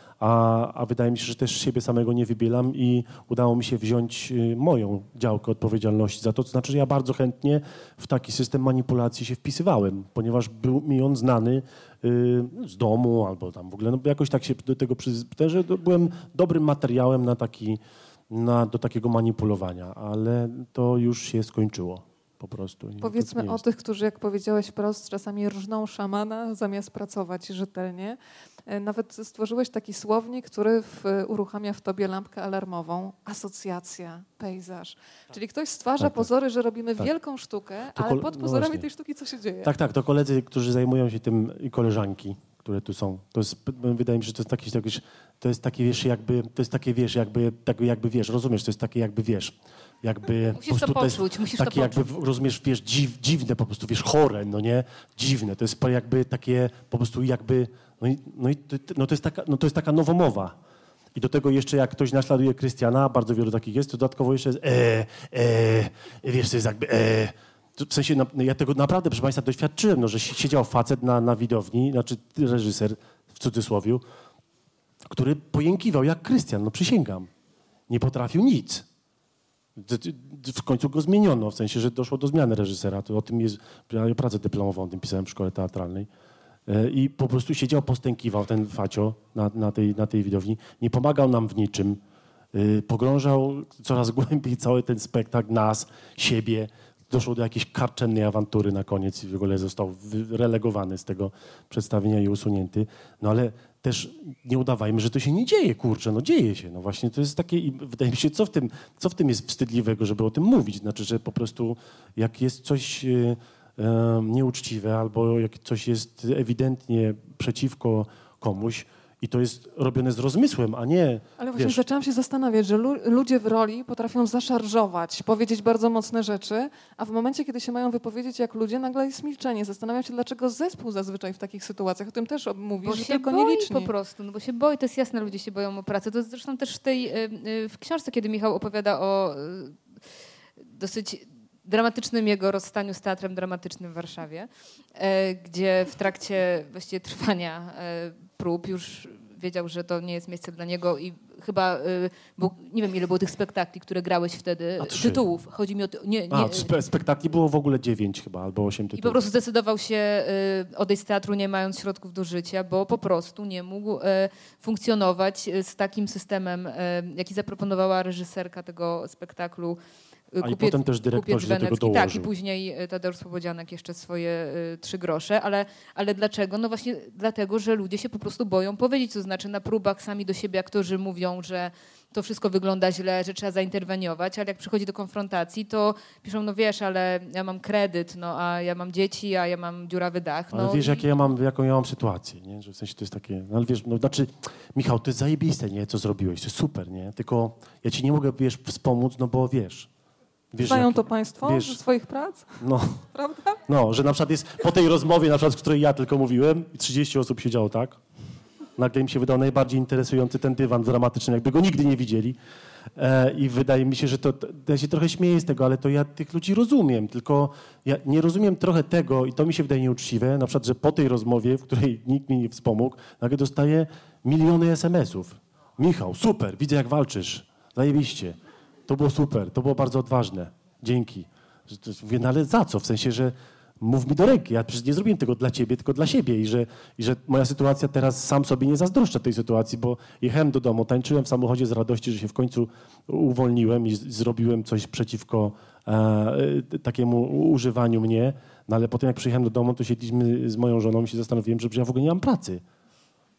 a, a wydaje mi się, że też siebie samego nie wybielam i udało mi się wziąć y, moją działkę odpowiedzialności za to. To znaczy, że ja bardzo chętnie w taki system manipulacji się wpisywałem, ponieważ był mi on znany y, z domu albo tam w ogóle, no jakoś tak się do tego przyzwyczaiłem, że byłem dobrym materiałem na taki, na, do takiego manipulowania, ale to już się skończyło. Po prostu. Powiedzmy tak o tych, którzy, jak powiedziałeś wprost, czasami rżną szamana zamiast pracować rzetelnie. E, Nawet stworzyłeś taki słownik, który w, uruchamia w tobie lampkę alarmową. Asocjacja, pejzaż. Czyli ktoś stwarza Tak, tak. pozory, że robimy Tak. wielką sztukę, To ale pod no pozorami właśnie. tej sztuki co się dzieje? Tak, tak, to koledzy, którzy zajmują się tym i koleżanki, które tu są. To jest, wydaje mi się, że to jest taki, taki to jest takie, wiesz, jakby, to jest takie, wiesz, jakby, tak, jakby, wiesz, rozumiesz, to jest takie jakby, wiesz, jakby... Musisz po prostu to jest poczuć, musisz to takie jakby, rozumiesz, wiesz, dziw, dziwne po prostu, wiesz, chore, no nie? Dziwne, to jest jakby takie, po prostu jakby, no i, no i to, no to, jest, taka, no to jest taka nowomowa. I do tego jeszcze jak ktoś naśladuje Krystiana, bardzo wielu takich jest, to dodatkowo jeszcze jest e, e, wiesz, to jest jakby e. To W sensie, na- no ja tego naprawdę, proszę Państwa, doświadczyłem, no, że si- siedział facet na, na widowni, znaczy reżyser w cudzysłowiu, który pojękiwał jak Krystian, no przysięgam. Nie potrafił nic. W końcu go zmieniono, w sensie, że doszło do zmiany reżysera. To o tym jest, ja pracę dyplomową o tym pisałem w szkole teatralnej. E, I po prostu siedział, postękiwał ten facio na, na, tej, na tej widowni. Nie pomagał nam w niczym. Y, Pogrążał coraz głębiej cały ten spektakl, nas, siebie. Doszło do jakiejś karczennej awantury na koniec i w ogóle został relegowany z tego przedstawienia i usunięty. No ale też nie udawajmy, że to się nie dzieje, kurczę, no dzieje się. No właśnie to jest takie i wydaje mi się, co w tym, co w tym jest wstydliwego, żeby o tym mówić. Znaczy, że po prostu jak jest coś e, nieuczciwe albo jak coś jest ewidentnie przeciwko komuś i to jest robione z rozmysłem, a nie Ale właśnie wiesz, zaczęłam się zastanawiać, że lu- ludzie w roli potrafią zaszarżować, powiedzieć bardzo mocne rzeczy, a w momencie, kiedy się mają wypowiedzieć jak ludzie, nagle jest milczenie. Zastanawiam się, dlaczego zespół zazwyczaj w takich sytuacjach, o tym też mówisz, Bo że się tylko boi nieliczni. po prostu, no bo się boi, to jest jasne, ludzie się boją o pracę. To zresztą też w tej, w książce, kiedy Michał opowiada o dosyć dramatycznym jego rozstaniu z teatrem dramatycznym w Warszawie, e, gdzie w trakcie właściwie trwania e, prób już wiedział, że to nie jest miejsce dla niego i chyba, y, był, nie wiem ile było tych spektakli, które grałeś wtedy, tytułów. Chodzi mi o... Nie, nie, A, spe, spektakli było w ogóle dziewięć chyba, albo osiem i po tytułów. prostu zdecydował się y, odejść z teatru, nie mając środków do życia, bo po prostu nie mógł y, funkcjonować z takim systemem, jaki zaproponowała reżyserka tego spektaklu. A i potem też dyrektor Kupiec się do tego Wenecki. Tak, i dołożył. później y, Tadeusz Słobodzianek jeszcze swoje y, trzy grosze. Ale, ale dlaczego? No właśnie dlatego, że ludzie się po prostu boją powiedzieć, to znaczy na próbach sami do siebie aktorzy mówią, że to wszystko wygląda źle, że trzeba zainterweniować, ale jak przychodzi do konfrontacji, to piszą, no wiesz, ale ja mam kredyt, no a ja mam dzieci, a ja mam dziurawy dach. Ale no wiesz, i- jakie ja mam, jaką ja mam sytuację, nie? Że w sensie to jest takie, no ale wiesz, no znaczy, Michał, to jest zajebiste, nie? Co zrobiłeś, to jest super, nie? Tylko ja ci nie mogę, wiesz, wspomóc, no bo wiesz. Wiesz Znają jak- to państwo wiesz- ze swoich prac, No, prawda? no, że na przykład jest po tej rozmowie, na przykład, w której ja tylko mówiłem, i 30 osób siedziało tak, nagle im się wydał najbardziej interesujący ten dywan dramatyczny, jakby go nigdy nie widzieli. E, I wydaje mi się, że to, to, ja się trochę śmieję z tego, ale to ja tych ludzi rozumiem, tylko ja nie rozumiem trochę tego i to mi się wydaje nieuczciwe, na przykład, że po tej rozmowie, w której nikt mi nie wspomógł, nagle dostaję miliony SMS-ów. Michał, super, widzę jak walczysz, zajebiście. To było super, to było bardzo odważne, dzięki. Mówię, no ale za co? W sensie, że mów mi do ręki, ja przecież nie zrobiłem tego dla ciebie, tylko dla siebie i że, i że moja sytuacja teraz sam sobie nie zazdroszczę tej sytuacji, bo jechałem do domu, tańczyłem w samochodzie z radości, że się w końcu uwolniłem i zrobiłem coś przeciwko e, takiemu używaniu mnie, no ale potem jak przyjechałem do domu, to siedliśmy z moją żoną i się zastanowiłem, że ja w ogóle nie mam pracy.